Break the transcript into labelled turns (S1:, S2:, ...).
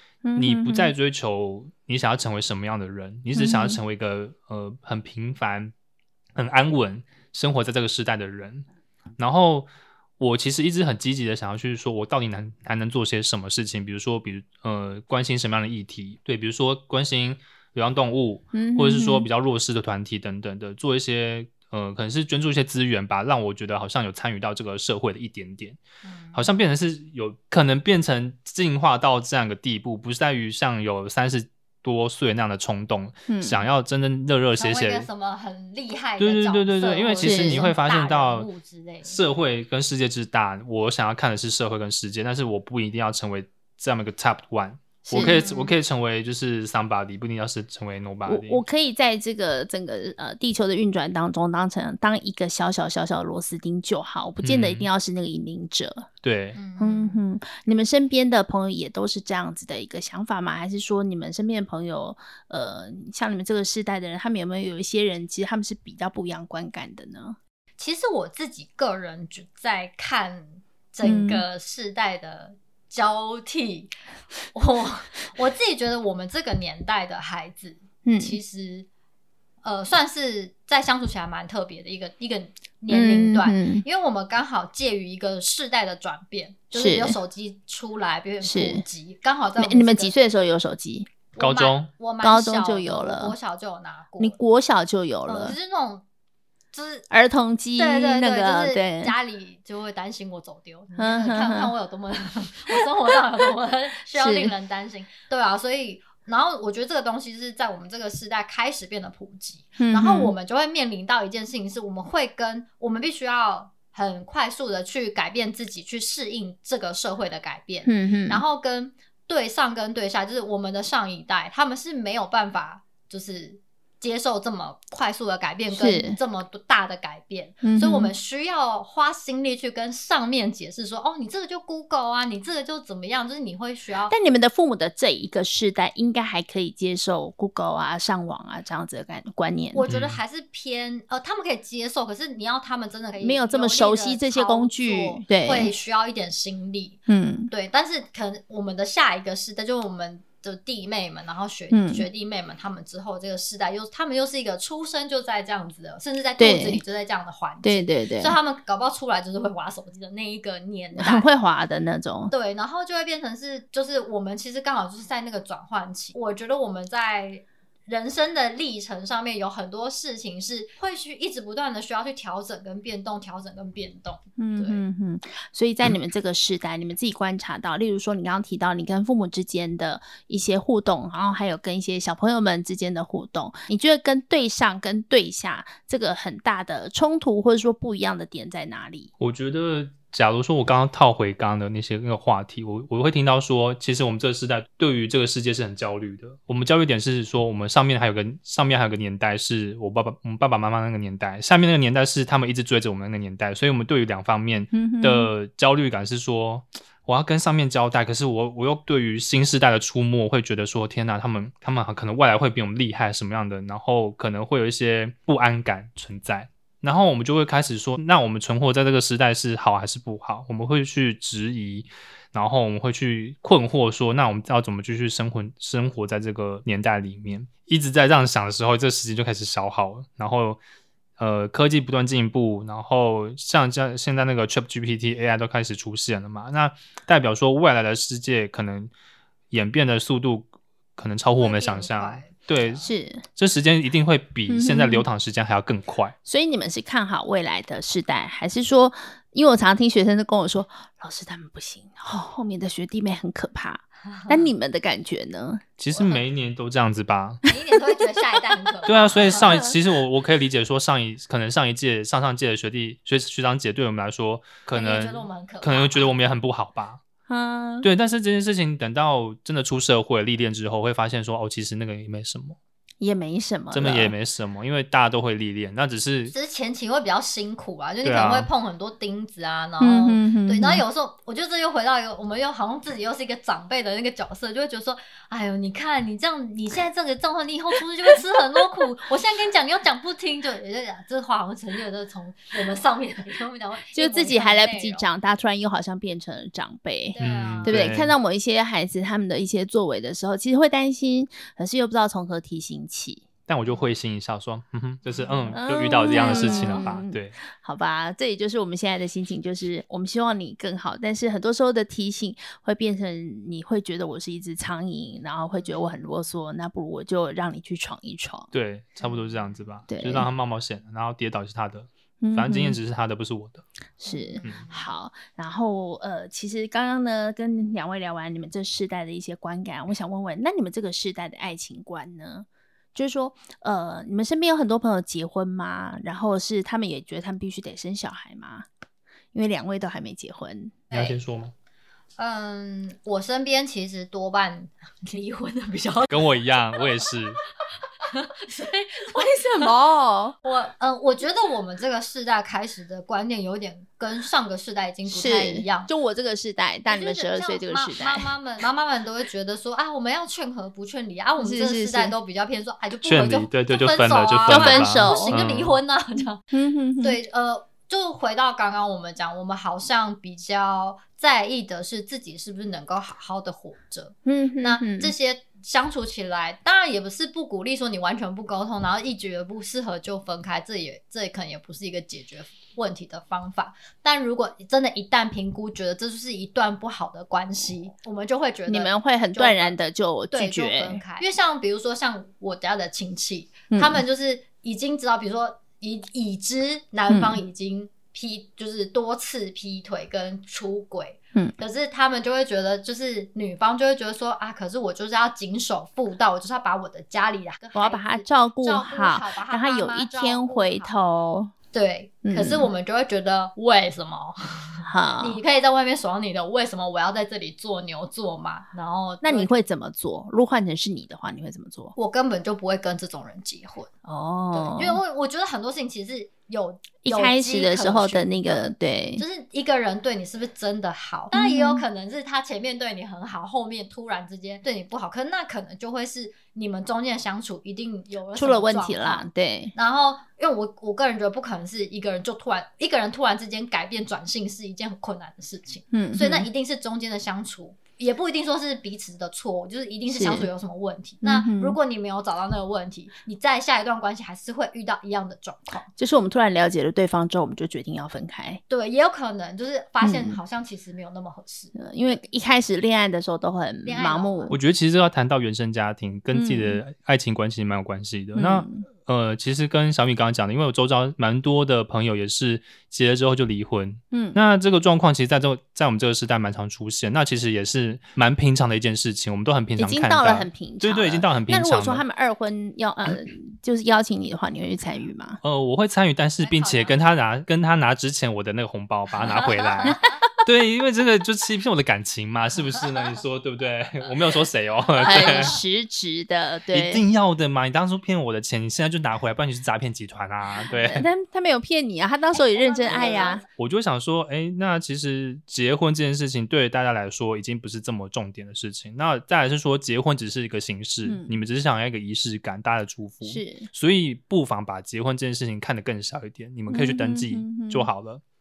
S1: 嗯
S2: 你
S1: 哼
S2: 不再
S1: 哼嗯
S2: 追求你想要成为什么样的人，你只想要成为一个呃很平凡、很安稳生活在这个时代的人。然后我其实一直很积极的想要去说，我到底能还能做些什么事情？比如说，比如呃关心什么样的议题？对，比如说关心流浪动物，
S1: 嗯
S2: 或者是说
S1: 哼
S2: 比较弱势的团体等等的，做一些呃可能是捐助一些资源吧，让我觉得好像有参与到这个社会的一点点。
S3: 嗯
S2: 好像变成是有可能变成进化到这样一个地步，不是在于像有三十多岁那样的冲动，
S1: 嗯
S2: 想要真真热热
S3: 成
S2: 血
S3: 为一个
S2: 血。
S3: 什么很厉害的
S2: 对对
S3: 角
S2: 对对
S3: 色
S2: 对，因为
S3: 或者
S2: 其
S3: 是
S2: 实你会发
S3: 大
S2: 现
S3: 人
S2: 到
S3: 物之类的
S2: 社会跟世界之大，我想要看的是社会跟世界，但是我不一定要成为这样一个 top one。我可以
S3: 是
S2: 我可以成为就是 somebody，不一定要是成为
S1: 我
S2: nobody。
S1: 我可以在这个整个呃地球的运转当中，当成当一个小小小小的螺丝钉就好，我不见得一定
S2: 嗯
S1: 要是那个引领者。
S2: 对，
S1: 嗯
S3: 嗯，
S1: 哼，你们身边的朋友也都是这样子的一个想法吗？还是说你们身边的朋友，呃，像你们这个世代的人，他们有没有有一些人，其实他们是比较不一样观感的呢？
S3: 其实我自己个人就在看
S1: 嗯
S3: 整个世代的交替，我我自己觉得我们这个年代的孩子，
S1: 嗯，
S3: 其实呃算是在相处起来蛮特别的一个一个年龄段，
S1: 嗯
S3: 因为我们刚好介于一个世代的转变，就是
S1: 是
S3: 有手机出来，比如
S1: 是
S3: 普及，刚好在
S1: 哼
S3: 我
S1: 你你们
S3: 这个
S1: 几？岁的时候有手机？
S3: 我
S2: 高
S3: 蛮
S2: 中
S3: 我蛮
S1: 高中
S3: 小
S1: 就
S3: 的
S1: 有
S3: 我
S1: 了
S3: 我小就有拿过，
S1: 你国小就有
S3: 嗯
S1: 了
S3: 就，是那种就是
S1: 儿童机
S3: 对对对，
S1: 那个
S3: 就是
S1: 对，嗯
S3: 家里就会担心我走丢，你
S1: 哼
S3: 看
S1: 哼
S3: 看我有多么，我 生活上有 多么需要
S1: 是
S3: 令人担心。对啊，所以然后我觉得这个东西是在我们这个时代开始变得普及，
S1: 嗯
S3: 然后我
S1: 哼
S3: 们就会面临到一件事情，是我们会跟我们必须要很快速的去改变自己，去适应这个社会的改变。
S1: 嗯哼，
S3: 然后跟对上跟对下，就是我们的上一代，他们是没有办法就是接受这么快速的改变
S1: 是
S3: 跟这么大的改变，
S1: 嗯
S3: 所以我
S1: 哼
S3: 们需要花心力去跟上面解释说，哦，你这个就 Google 啊，你这个就怎么样，就是你会需要。
S1: 但你们的父母的这一个世代，应该还可以接受 Google 啊、上网啊这样子的感观念。
S3: 我觉得
S2: 嗯
S3: 还是偏呃，他们可以接受，可是你要他们真的可以
S1: 没有这么
S3: 力地
S1: 熟悉这些
S3: 操
S1: 工具
S3: 作
S1: 对
S3: 会需要一点心力。
S1: 嗯，
S3: 对，但是可能我们的下一个世代就是我们的弟妹们，然后学、
S1: 嗯
S3: 学弟妹们，他们之后这个世代又他们又是一个出生就在这样子的，甚至在肚
S1: 对
S3: 子里就在这样的环境，
S1: 对对对
S3: 所以，他们搞不好出来就是会玩手机的那一个年
S1: 很
S3: 代。
S1: 会滑的那种。
S3: 对，然后就会变成是，就是我们其实刚好就是在那个转换期。我觉得我们在人生的历程上面有很多事情是会去一直不断的需要去调整跟变动，调整跟变动。
S1: 嗯
S3: 对
S1: 嗯嗯。所以在你们这个世代，你们自己观察到，例如说你刚刚提到你跟父母之间的一些互动，然后还有跟一些小朋友们之间的互动，你觉得跟对上跟对下这个很大的冲突或者说不一样的点在哪里？
S2: 我觉得，假如说我刚刚套回刚刚的那些那个话题，我我会听到说，其实我们这个时代对于这个世界是很焦虑的。我们焦虑点是说，我们上面还有个上面还有个年代是我爸爸我们爸爸妈妈那个年代，下面那个年代是他们一直追着我们那个年代，所以我们对于两方面
S1: 嗯哼
S2: 的焦虑感是说。我要跟上面交代，可是我我又对于新时代的出没会觉得说，天哪，他们他们可能未来会比我们厉害什么样的，然后可能会有一些不安感存在。然后我们就会开始说，那我们存活在这个时代是好还是不好？我们会去质疑，然后我们会去困惑说，那我们要怎么继续生活生活在这个年代里面？一直在这样想的时候，这时间就开始消耗了。然后，呃，科技不断进步，然后像这样现在那个 Chat GPT AI 都开始出现了嘛，那代表说未来的世界可能演变的速度可能超乎我们的想
S3: 会
S2: 象
S3: 变快。
S2: 对，
S1: 是，
S2: 这时间一定会比现在
S1: 嗯哼
S2: 流淌时间还要更快。
S1: 所以你们是看好未来的世代，还是说，因为我常听学生都跟我说，老师他们不行，哦，后面的学弟妹很可怕。
S2: 嗯
S1: 那你们的感觉呢？
S2: 其实每一年都这样子吧。
S3: 每一年都会觉得下一代很可怕。
S2: 对啊，所 以上一其实我我可以理解说上一可能上一届上上届的学弟学学长姐对我们来说，可
S3: 能
S2: 能
S3: 觉得我们很可怕
S2: 可能觉得我们也很不好吧。
S1: 嗯，
S2: 对，但是这件事情等到真的出社会历练之后，会发现说哦，其实那个也没什么，
S1: 也没什么了，
S2: 真的也没什么，因为大家都会历练，那只是
S3: 只是前期会比较辛苦啊，就你
S2: 对
S3: 可
S2: 啊
S3: 能会碰很多钉子啊，然后、
S1: 嗯哼哼
S3: 对，
S1: 哼
S3: 然后有时候我觉得这又回到一个，我们又好像自己又是一个长辈的那个角色，就会觉得说，哎呦，你看你这样，你现在这个状况，你以后出去就会吃很多苦。我现在跟你讲，你又讲不听，就也就讲这话好像陈旧，都是从我们上面跟我们讲过，
S1: 就自己还来不及
S3: 讲，
S1: 长大，突然又好像变成了长辈。
S3: 对啊
S2: 嗯，
S1: 对不对？
S2: 哦对
S1: 看到某一些孩子他们的一些作为的时候，其实会担心，可是又不知道从何提醒起。
S2: 但我就会心一笑说，嗯哼，就是嗯，就遇到这样的事情了吧？
S1: 嗯
S2: 对，
S1: 好吧，这也就是我们现在的心情，就是我们希望你更好，但是很多时候的提醒会变成你会觉得我是一只苍蝇，然后会觉得我很啰嗦，那不如我就让你去闯一闯。
S2: 对，差不多是这样子吧。
S1: 对
S2: 就让他冒冒险，然后跌倒是他的，
S1: 嗯
S2: 反正经验
S1: 哼
S2: 值是他的，不是我的。
S1: 是
S2: 嗯
S1: 好，然后呃，其实刚刚呢跟两位聊完你们这世代的一些观感，我想问问，那你们这个世代的爱情观呢？就是说，呃，你们身边有很多朋友结婚吗？然后是他 们也觉得他们必须得生小孩吗？因为两位都还没结婚，
S2: 你要先说吗？
S3: 嗯，我身边其实多半离婚的比较，
S2: 跟我一样，我也是。
S3: 所以
S1: 为什 么？
S3: 我嗯，我觉得我们这个世代开始的观念有点跟上个世代已经不太
S1: 是
S3: 一样。
S1: 就我这个时代，
S3: 哎
S1: 大你们十二岁这个时代，
S3: 妈妈妈们妈妈们都会觉得说啊，我们要劝和不劝离啊，我们
S1: 是
S3: 这个
S1: 是
S3: 时代
S1: 是
S3: 都比较偏说，哎，就不
S2: 劝
S3: 合就
S2: 离对对
S3: 就
S2: 就分
S3: 手
S2: 了就嗯
S3: 啊，
S1: 哦分了就分手
S3: 不行就离婚呐、啊，这样。
S1: 嗯哼 哼，
S3: 对，呃，就回到刚刚我们讲，我们好像比较在意的是自己是不是能够好好的活着。
S1: 嗯哼哼，
S3: 那这些相处起来，当然也不是不鼓励说你完全不沟通，然后一觉得不适合就分开，这也这也可能也不是一个解决问题的方法。但如果真的，一旦评估觉得这就是一段不好的关系，我们就会觉得
S1: 你们会很
S3: 就
S1: 断然的就拒
S3: 对就分
S1: 绝，
S3: 开。因为像比如说像我家的亲戚，
S1: 嗯
S3: 他们就是已经知道，比如说已已知男方已经劈，就是多次劈腿跟出轨。
S1: 嗯
S3: 可是他们就会觉得，就是女方就会觉得说啊，可是我就是要谨守妇道，我就是要把我的家里啊，跟
S1: 我要
S3: 孩
S1: 把他
S3: 子
S1: 照顾
S3: 照
S1: 好，
S3: 把他
S1: 让他
S3: 爸
S1: 有
S3: 妈
S1: 一
S3: 照
S1: 天
S3: 顾
S1: 回
S3: 好。
S1: 头，
S3: 对，可是
S1: 嗯
S3: 我们就会觉得为什么、
S1: 好，
S3: 你可以在外面爽你的，为什么我要在这里做牛做马？然后
S1: 那
S3: 就
S1: 你会怎么做？如果换成是你的话，你会怎么做？
S3: 我根本就不会跟这种人结婚。
S1: 哦，
S3: 对，因为我我觉得很多事情其实有
S1: 一
S3: 有
S1: 开
S3: 迹
S1: 始的
S3: 可
S1: 时候的
S3: 循
S1: 那个，对
S3: 就，是一个人对你是不是真的好，当然也有
S1: 嗯
S3: 可能是他前面对你很好，后面突然之间对你不好，可是那可能就会是你们中间相处一定有了
S1: 出
S3: 什
S1: 了
S3: 么
S1: 问
S3: 状
S1: 题
S3: 况
S1: 啦。，对，
S3: 然后，因为我我个人觉得不可能是一个人就突然一个人突然之间改变转性是一件很困难的事情，
S1: 嗯，
S3: 所以那
S1: 嗯
S3: 一定是中间的相处。也不一定说是彼此的错，就是一定是相处
S1: 是
S3: 有什么问题。
S1: 嗯
S3: 那
S1: 哼
S3: 如果你没有找到那个问题，你在下一段关系还是会遇到一样的状况。
S1: 就是我们突然了解了对方之后，我们就决定要分开。
S3: 对，也有可能就是发现
S1: 嗯
S3: 好像其实没有那么合适。
S1: 呃因为一开始恋爱的时候都很
S3: 恋爱脑
S1: 盲目，
S2: 我觉得其实这要谈到原生家庭跟自己的爱情关系蛮有关系的。那
S1: 嗯
S2: 呃，其实跟小米刚刚讲的，因为我周遭蛮多的朋友也是结了之后就离婚，
S1: 嗯，
S2: 那这个状况其实在这在我们这个时代蛮常出现，那其实也是蛮平常的一件事情，我们都很平
S1: 已
S2: 常
S1: 经
S2: 看
S1: 到了很平常，
S2: 对对，已经。到很平
S1: 那
S2: 常
S1: 如
S2: 了。嗯
S1: 果说他们二婚要呃，就是邀请你的话，你会去参与 吗？
S2: 呃，我会参与，但是
S3: 还
S2: 并
S3: 好
S2: 且
S3: 啦
S2: 跟他拿跟他拿之前我的那个红包，把它拿 回来。对，因为这个就欺骗我的感情嘛，是不是呢？你说对不对？ 我没有说谁哦，
S1: 很实质的，哎对，
S2: 一定 要的嘛！你当初骗我的钱，你现在就拿回来，不然你是诈骗集团啊！对，
S1: 但他没有骗你啊，他到时候也认真爱 呀、
S3: 啊
S2: 我就会想说，哎，那其实结婚这件事情对大家来说已经不是这么重点的事情。那再来是说，结婚只是一个形式，
S1: 嗯
S2: 你们只是想要一个仪式感，大家的祝
S3: 啊
S2: 福。
S1: 是
S2: 所以不妨把结婚这件事情看得更小一点，你们可以去登记
S1: 嗯哼哼
S2: 就好了。